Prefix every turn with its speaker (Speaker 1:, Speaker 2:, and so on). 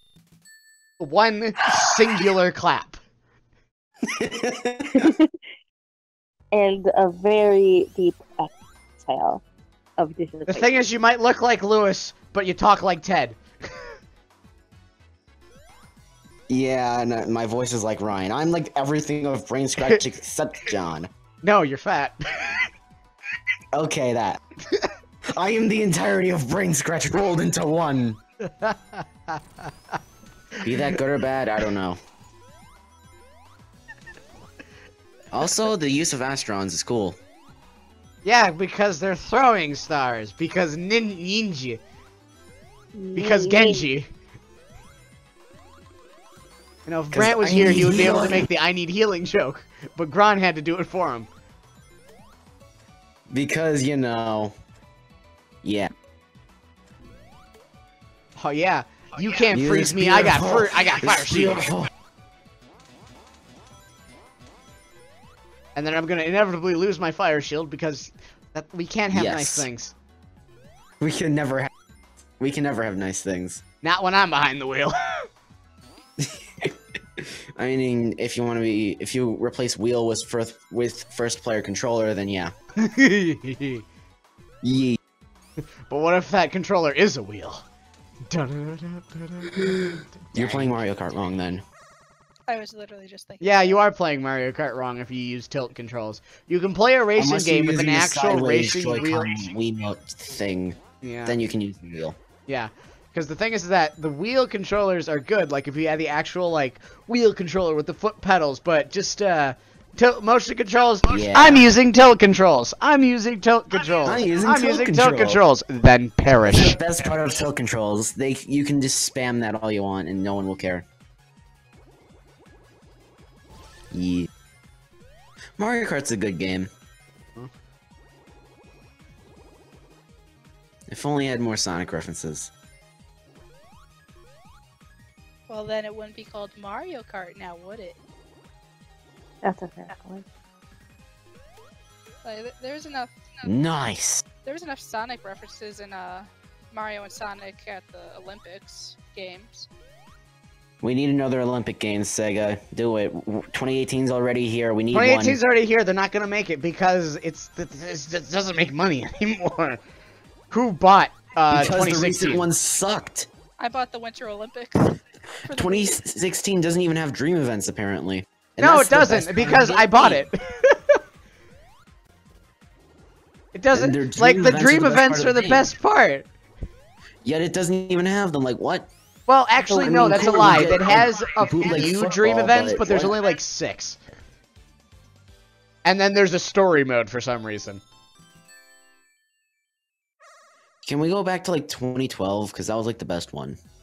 Speaker 1: One singular clap.
Speaker 2: and a very deep exhale of
Speaker 1: The thing is, you might look like Lewis, but you talk like Ted.
Speaker 3: yeah, and uh, my voice is like Ryan. I'm like everything of Brain Scratch except John.
Speaker 1: No, you're fat.
Speaker 3: Okay, that. I am the entirety of Brain Scratch rolled into one. Be that good or bad, I don't know. Also, the use of Astrons is cool.
Speaker 1: yeah, because they're throwing stars. Because nin ninja. Because Genji. You know, if Grant was
Speaker 3: I
Speaker 1: here, he would be able to make the I need healing joke. But Gron had to do it for him.
Speaker 3: Because, you know. Yeah.
Speaker 1: Oh yeah, Oh, you can't
Speaker 3: Use
Speaker 1: freeze me. I got
Speaker 3: beautiful.
Speaker 1: fir- I got fire shield. And then I'm gonna inevitably lose my fire shield because that we can't have nice things.
Speaker 3: We can never have. We can never have nice things.
Speaker 1: Not when I'm behind the wheel.
Speaker 3: I mean, if you want to be, if you replace wheel with first with first player controller, then yeah.
Speaker 1: but what if that controller is a wheel?
Speaker 3: You're playing Mario Kart wrong then.
Speaker 4: I was literally just thinking.
Speaker 1: Yeah, you are playing Mario Kart wrong if you use tilt controls. You can play a racing
Speaker 3: Unless
Speaker 1: game with an actual racing wheel.
Speaker 3: Joy-Con Wiimote thing,
Speaker 1: Yeah,
Speaker 3: then you can use the wheel.
Speaker 1: yeah. Because the thing is that the wheel controllers are good. Like if you had the actual like wheel controller with the foot pedals, but just uh, tilt motion controls.
Speaker 3: Yeah.
Speaker 1: I'm using tilt controls. I'm using tilt controls.
Speaker 3: I'm using
Speaker 1: I'm
Speaker 3: tilt
Speaker 1: using
Speaker 3: control.
Speaker 1: tilt controls. Then perish.
Speaker 3: The best part of tilt controls, they you can just spam that all you want and no one will care. Yeah. Mario Kart's a good game.
Speaker 1: Huh?
Speaker 3: If only it had more Sonic references.
Speaker 4: Well, then it wouldn't be called Mario Kart now, would it?
Speaker 2: That's a fair point.
Speaker 4: Like, there's enough.
Speaker 3: Nice.
Speaker 4: There's enough Sonic references in uh, Mario and Sonic at the Olympics games.
Speaker 3: We need another Olympic Games, Sega. Do it. 2018's already here. We need
Speaker 1: 2018's
Speaker 3: one.
Speaker 1: already here. They're not gonna make it because it's it, it doesn't make money anymore. Who bought uh,
Speaker 3: because the
Speaker 1: 2016?
Speaker 3: recent one sucked.
Speaker 4: I bought the Winter Olympics.
Speaker 3: 2016 doesn't even have dream events apparently. And
Speaker 1: no, it doesn't because I bought it. it doesn't. Like the
Speaker 3: events are
Speaker 1: dream
Speaker 3: the
Speaker 1: events are the
Speaker 3: the
Speaker 1: best part.
Speaker 3: Yet it doesn't even have them. Like what?
Speaker 1: Well, actually, oh,
Speaker 3: I
Speaker 1: no, that's
Speaker 3: cool,
Speaker 1: a lie.
Speaker 3: we
Speaker 1: It
Speaker 3: oh,
Speaker 1: has a few dream
Speaker 3: football,
Speaker 1: events,
Speaker 3: but
Speaker 1: but there's
Speaker 3: what?
Speaker 1: only like six. And then there's a story mode for some reason.
Speaker 3: Can we go back to like 2012 because that was like the best one.